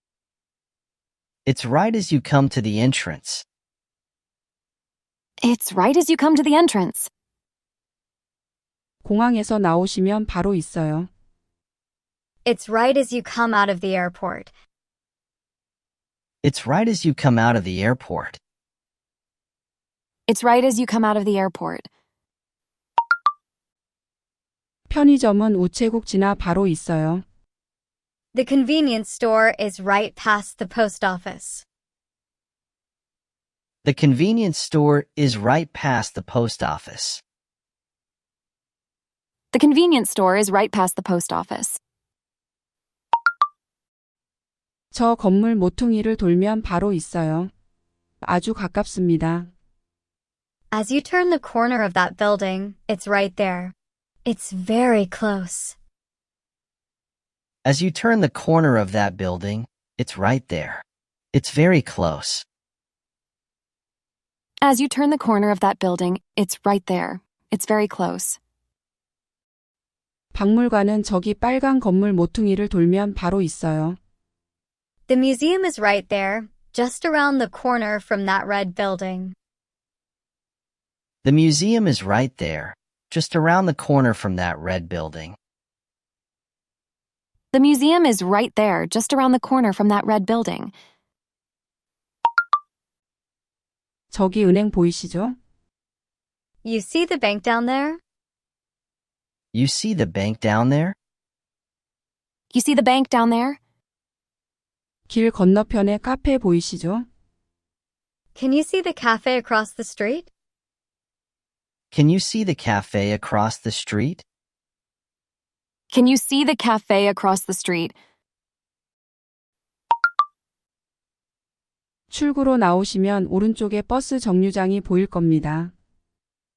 It's right as you come to the entrance. It's right as you come to the entrance. 공항에서 나오시면 바로 있어요. It's right as you come out of the airport. It's right as you come out of the airport. It's right as you come out of the airport. 편의점은 우체국 지나 바로 있어요. The convenience store is right past the post office. The convenience store is right past the post office. The convenience store is right past the post office. 저 건물 모퉁이를 돌면 바로 있어요. 아주 가깝습니다. As you turn the corner of that building, it's right there. It's very close. As you turn the corner of that building, it's right there. It's very close. As you turn the corner of that building, it's right there. It's very close. 박물관은 저기 빨간 건물 모퉁이를 돌면 바로 있어요. The museum is right there, just around the corner from that red building. The museum is right there, just around the corner from that red building. The museum is right there, just around the corner from that red building. 저기 은행 보이시죠? You see the bank down there? You see the bank down there? You see the bank down there? 길 건너편에 카페 보이시죠? Can you see the cafe across the street? Can you see the cafe across the street? Can you see the cafe across the street? 출구로 나오시면 오른쪽에 버스 정류장이 보일 겁니다.